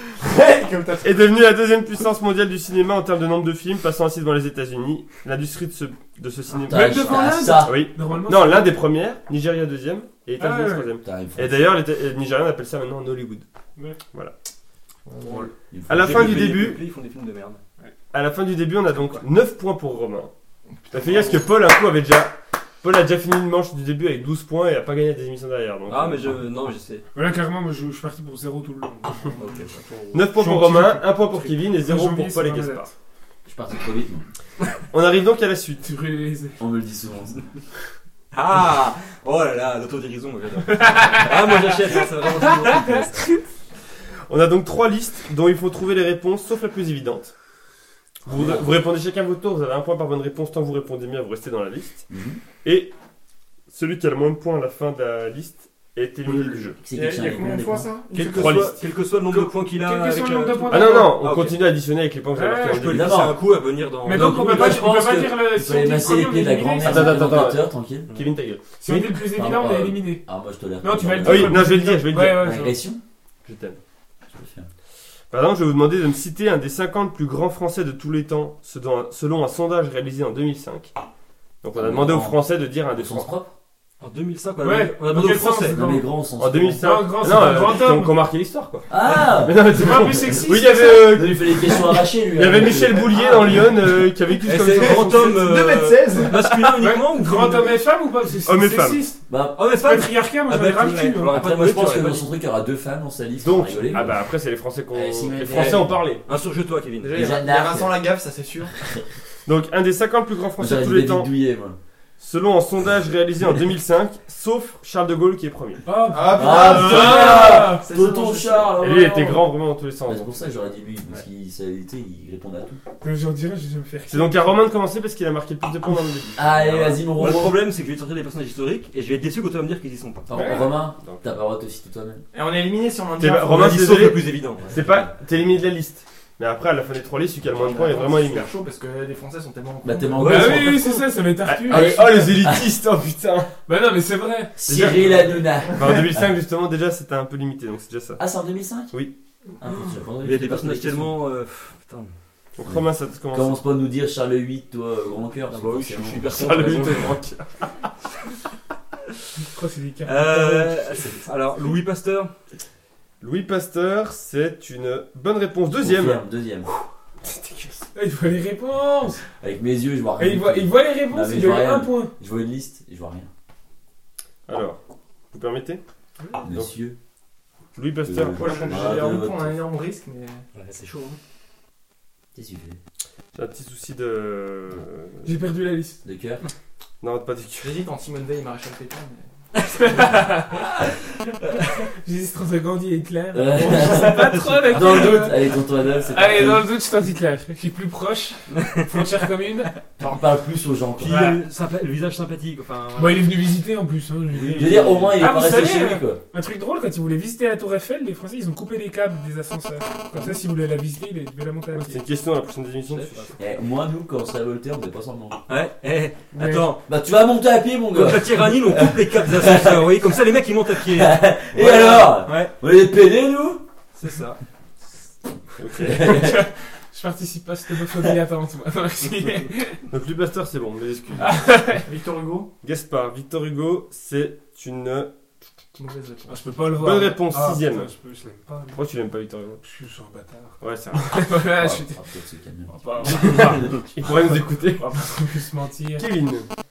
Comme t'as fait. Est devenue la deuxième puissance mondiale du cinéma en termes de nombre de films, passant ainsi devant les États-Unis. L'industrie de ce, de ce cinéma. T'as- devant t'as l'Inde. ça. Oui. Normalement, Non, l'un des premières, Nigeria deuxième, et États-Unis Ah ouais. troisième. T'as une Et Française. d'ailleurs, les, les Nigériens appellent ça maintenant un Hollywood. Une À la Française. fin du Les pays- début. les pays, Ils font des films de merde. À la fin du début, on a donc 9 points pour Romain. T'as fait gaffe parce que Paul, un coup, avait déjà. Paul a déjà fini une manche du début avec 12 points et a pas gagné des émissions derrière. Donc, Ah, mais je. Non, je sais. Voilà, clairement, moi, je, je suis parti pour zéro tout le long. Ok, ouais. 9 points pour Gentil. Romain, 1 point pour Kevin et 0 Janvier, pour Paul et c'est ma Gaspard. date. Je suis parti trop vite, moi. On arrive donc à la suite. Tu brûles les ailes. On me le dit souvent. Mhm. ça. Ah Oh là là, l'autodérision, moi j'adore. Ah, moi j'achète, hein, c'est vraiment toujours ce qui m'intéresse. On a donc 3 listes dont il faut trouver les réponses sauf la plus évidente. Vous, vous répondez chacun à votre tour, vous avez un point par bonne réponse, tant que vous répondez bien, vous restez dans la liste. Mhm. Et celui qui a le moins de points à la fin de la liste est éliminé du jeu. C'est Il y a- quelqu'un il y a avec combien moi, de des fois points. ça Quel- Quel que Trois soit- listes. Quel que soit le nombre de points qu'il a. Quel que soit avec, le nombre de euh, points Ah non, non, on Ah, ok. continue à additionner avec les points que vous avez Ah, marqués en Je peux début. lui laisser un coup à venir dans. Mais dans donc, le on milieu peut pas, de la on peut France, pas que- dire le. Tu Si peux on aller dit masser les premier, on est pieds de la éliminé. grand-mère Attends, du attends, attends. présentateur, tranquille. Kevin, ta gueule. Si on dit le plus évident, on est éliminé. Ah, moi, je te la Non, tu vas Ah oui, non, je vais le dire, je vais le Ouais, dire. ouais, ouais. Agression Je t'aime. Je peux faire. Par exemple, je vais vous demander de me citer un des 50 plus grands Français de tous les temps, selon un, selon un sondage réalisé en 2005. Donc on a demandé aux Français Ah, de dire un des Au sens Français. propre En 2005, on a Ouais, demandé- on a dans demandé aux quel sens Français. Non, mais grand, au sens En 2005. Grand, grand, c'est non, un grand qui homme. ont- qui ont marqué l'histoire quoi. Ah Mais non, mais c'est pas bon. plus sexiste, Oui, il y avait, Il euh, lui fait des questions arrachées, lui. hein. il y avait Michel Boulier dans Lyon euh, qui a vécu Eh, comme c'est ça. grand homme. euh, 2m16 Masculin uniquement ou Grand homme et femme ou pas Parce que c'est Homme et femme. sexiste. Bah, Oh, mais c'est pas Patriarcat, moi Ah j'en bah, ai ras le tu- cul. ouais. moi. après, moi, je Après, pense que tu dans vois. son truc, il y aura deux femmes dans sa liste. on va Donc, rigoler, ah mais- bah après c'est les Français qu'on, Eh, si, mais- les Français ont parlé. Insurge-toi, Kevin. Déjà, il y a Jeanne il y a d'Arc. Vincent Lagaffe, ça c'est sûr. Donc un des 50 plus grands Moi, Français de j'aurais tous dit les David temps, Douillet, moi. selon un sondage réalisé en 2005, sauf Charles de Gaulle qui est premier. Oh, Ah, Ah, putain Tonton Charles bah, Et lui il oh. était grand vraiment dans tous les Bah, sens. C'est pour ça que j'aurais dit lui, parce qu'il savait, tu sais, il répondait à tout. Que j'en dirais, je vais me faire. C'est donc à Romain de commencer parce qu'il a marqué le plus de points dans le début. Allez, vas-y, mon Moi, le Roro. problème, c'est que je vais sortir des personnages historiques et je vais être déçu quand tu vas me dire qu'ils y sont pas. Enfin, Ouais. Romain, Donc, t'as pas le droit de te citer toi-même. Et on est éliminé si on en T'es dit pas- un. Romain, Ils c'est sont désolé. le plus évident. C'est pas, t'es éliminé de la liste. Mais après, à la fin des trois listes, celui qui a le moins de points est vraiment C'est éliminé. super chaud parce que les Français sont tellement. Bah, t'es cons. mangé. Bah oui, oui, c'est ça, ça m'est Ah, tartu. ah, oh, les élitistes, oh putain! Bah non, mais c'est vrai. Cyril Hanouna. Enfin, en 2005, justement, déjà, c'était un peu limité, donc c'est déjà ça. Ah, c'est en 2005 Oui. Ah, faut que je réponde. Il y a des personnages tellement. euh, pff, Putain. Donc, Romain, ça te commence. Commence pas à nous dire Charles VIII, toi, euh, grand cœur. Ah parce bah que oui, je suis- je suis forcément- hyper Ah, le content. but est manqué. Je crois que c'est des cartes. Euh, c'est- Alors, Louis Pasteur. Louis Pasteur, c'est une bonne réponse. Deuxième. Confirme, Deuxième. Ah, Il voit les réponses. Avec mes yeux, je vois Et rien. il voit, il voit les Non, réponses, mais il je y vois a rien. un point. Je vois une liste et je vois rien. Alors, vous permettez? Ah, Monsieur. Louis Pasteur. Euh, Moi, je pense que j'ai Ah, un de- bon point, un énorme risque, mais. Ouais, C'est chaud. hein. Qu'est-ce que tu fais J'ai un petit souci de. J'ai perdu la liste. De cœur Non, pas du cul. J'hésite en Simone Veil et Maréchal Pétain. mais- J'hésite entre Gandhi et Hitler. Euh. Bon, je sais pas trop laquelle. Dans le euh, doute, allez, tonton Adolphe, c'est Allez, parti. dans le doute, je tente Hitler. Je suis plus proche. Frontière commune. On parle plus aux gens. quoi. Puis Voilà. euh, sympa- le visage sympathique, enfin. voilà. Bon, il est venu visiter en plus. hein, je- Je veux dire, au moins, il est Ah, pas vous resté savez, chez euh, lui, quoi. Un truc drôle, quand ils voulaient visiter la Tour Eiffel, les Français, ils ont coupé les câbles des ascenseurs. Comme ça, si vous voulez la visiter, ils devaient la monter à C'est pied. une question à la prochaine émission. Ouais, tu- Eh, moi, nous, quand on s'est à Voltaire, on n'est pas semblant. Ouais, eh, Mais- attends. Bah, tu vas monter à pied, mon Contre gars. la tyrannie, on coupe les câbles ascenseurs, vous voyez, comme ça les mecs ils montent à pied. Et Voilà. alors Ouais, On est pédés, nous c'est ça. Je participe pas à cette homophobie attente, moi. Merci. Donc, lui, Pasteur, c'est bon, mes excuses. Ah. Victor Hugo Gaspard, Victor Hugo, c'est une. Mauvaise réponse. Ah, Je peux pas le voir. Bonne réponse, Ah, sixième. putain, je peux- je l'aime pas. lui. Pourquoi tu l'aimes pas, Victor Hugo Je suis un bâtard. Ouais, c'est vrai. Voilà, Ah, je suis. ah, peut-être c'est calme. On va pas Il pourrait nous écouter. on va pas trop se mentir. Kevin,